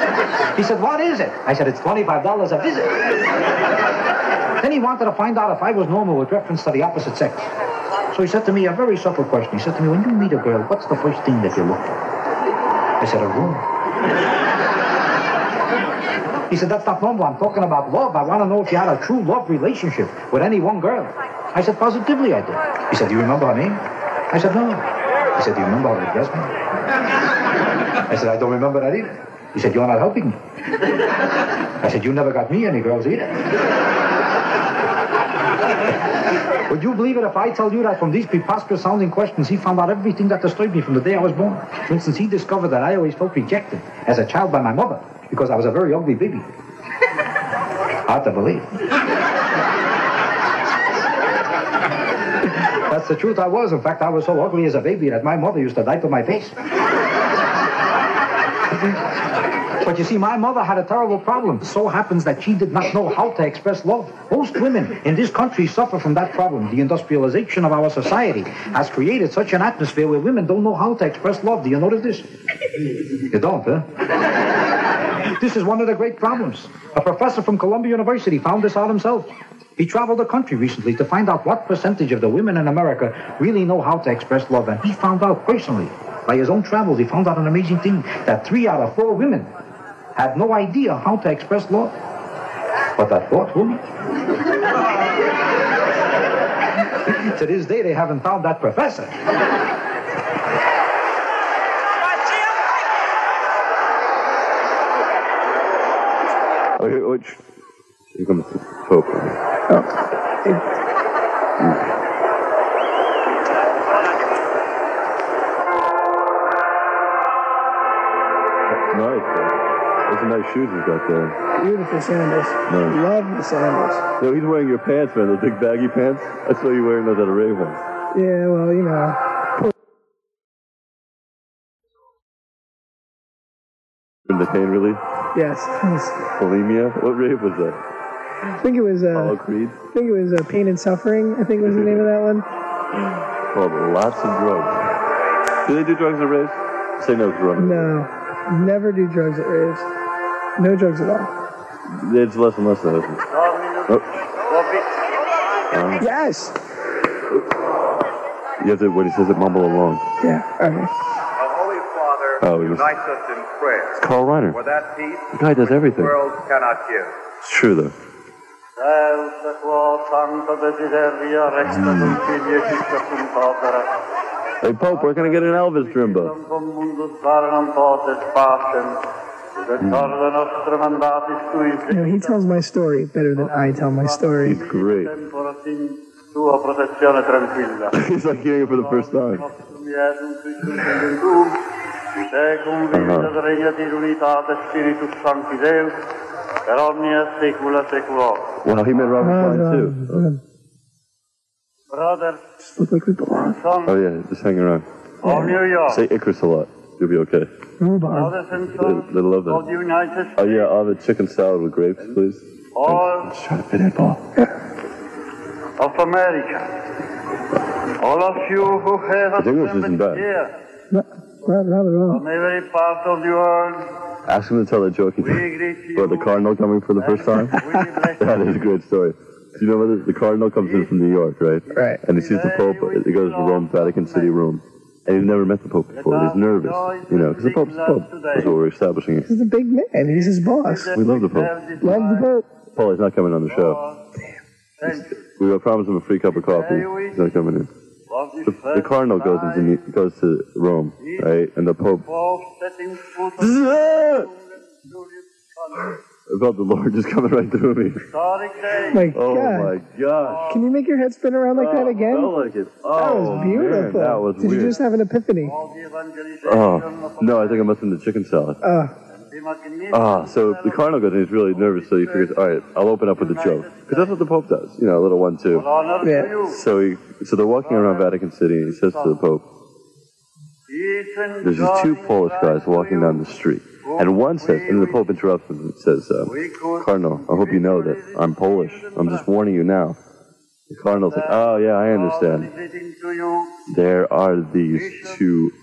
He said, what is it? I said, it's $25 a visit. Then he wanted to find out if I was normal with reference to the opposite sex. So he said to me a very subtle question. He said to me, when you meet a girl, what's the first thing that you look for? I said, a room. He said, that's not normal. I'm talking about love. I want to know if you had a true love relationship with any one girl. I said, positively I did. He said, do you remember her name? I said, no. He said, do you remember how to dress me? I said, I don't remember that either. He said, you're not helping me. I said, you never got me any girls either. Would you believe it if I tell you that from these preposterous sounding questions, he found out everything that disturbed me from the day I was born? For instance, he discovered that I always felt rejected as a child by my mother because I was a very ugly baby. Hard to believe. That's the truth I was. In fact, I was so ugly as a baby that my mother used to diaper my face. But you see, my mother had a terrible problem. So happens that she did not know how to express love. Most women in this country suffer from that problem. The industrialization of our society has created such an atmosphere where women don't know how to express love. Do you notice this? You don't, huh? This is one of the great problems. A professor from Columbia University found this out himself. He traveled the country recently to find out what percentage of the women in America really know how to express love, and he found out personally. By his own travels, he found out an amazing thing that three out of four women had no idea how to express love. But that fourth woman, to this day, they haven't found that professor. Okay, which here comes the Pope. Oh, Nice. Those are nice shoes he's got there. Beautiful sandals. Nice. Love the sandals. No, he's wearing your pants, man. Those big baggy pants. I saw you wearing those at a rave once. Yeah, well, you know. poor- In the pain relief. Yes. Bulimia. What rave was that? I think it was. Uh, Apollo Creed. I think it was uh, Pain and Suffering. I think was the name of that one. Called Oh, lots of drugs. Do they do drugs at raves? Say no, drugs. No, never do drugs at raves. No drugs at all. It's less and less of them. Oh, um, Yes. you have to, when he says it, mumble along. Yeah. Okay. Holy Father, Oh, he was- unites us in prayer. It's Carl Reiner. For that peace The guy does the everything. world cannot give. It's true, though. Elsa tua santa desideria recta non filie chicca cum patera, Hey, Pope, we're going to get an Elvis Drimbo. cum mundus dare non potes pacem, Mm. retarde nostre mandati sui You know, he tells my story better than I tell my story. He's great. temporatim tua protezione tranquilla. He's like hearing it for the first time. Miedum Christum Gentum, Secum Uh-huh. vita regnati in unitate Spiritus Sancti Deus, per e omnia saecula saeculorum. Wow, he made Robert Klein, too. Brothers Look like we belong. Oh, yeah, just hang around. of New York, Say Icarus a lot. You'll be okay. brothers and They, they love of the that. United Oh, yeah, I'll have a chicken salad with grapes, please. all Try to fit in, Paul. of America, all of you who have His English isn't assembled bad. here Not, not, not at all. from every part of the world, Ask him to tell that joke he did. About the cardinal coming for the first time. that is a great story. Do you know what? it is? The cardinal comes in from New York, right? Right. And he sees the pope. He goes to Rome, Vatican City, Rome. And he's never met the pope before. He's nervous, you know, because the pope's the pope. That's what we're establishing. here. He's a big man. He's his boss. We love the pope. Love the Pope. Paul, he's not coming on the show. We promised him a free cup of coffee. He's not coming in. The, the cardinal goes "Oh." into New- goes to Rome, right? And the pope of setting foot I felt the Lord just coming right through me. My oh God. my gosh. Can you make your head spin around like that again? Felt like it. Oh, that was beautiful. Man, that was Did weird. you just have an epiphany? oh no, I think I must have been the chicken salad. Uh, Ah, so the cardinal goes and he's really nervous, so he figures, all right, I'll open up with a joke because that's what the Pope does, you know, a little one-two. Yeah. So he, so they're walking around Vatican City, and he says to the Pope, "There's these two Polish guys walking down the street, and one says, and then the Pope interrupts him and says, uh, Cardinal, I hope you know that I'm Polish. I'm just warning you now." The cardinal says, "Oh yeah, I understand." There are these two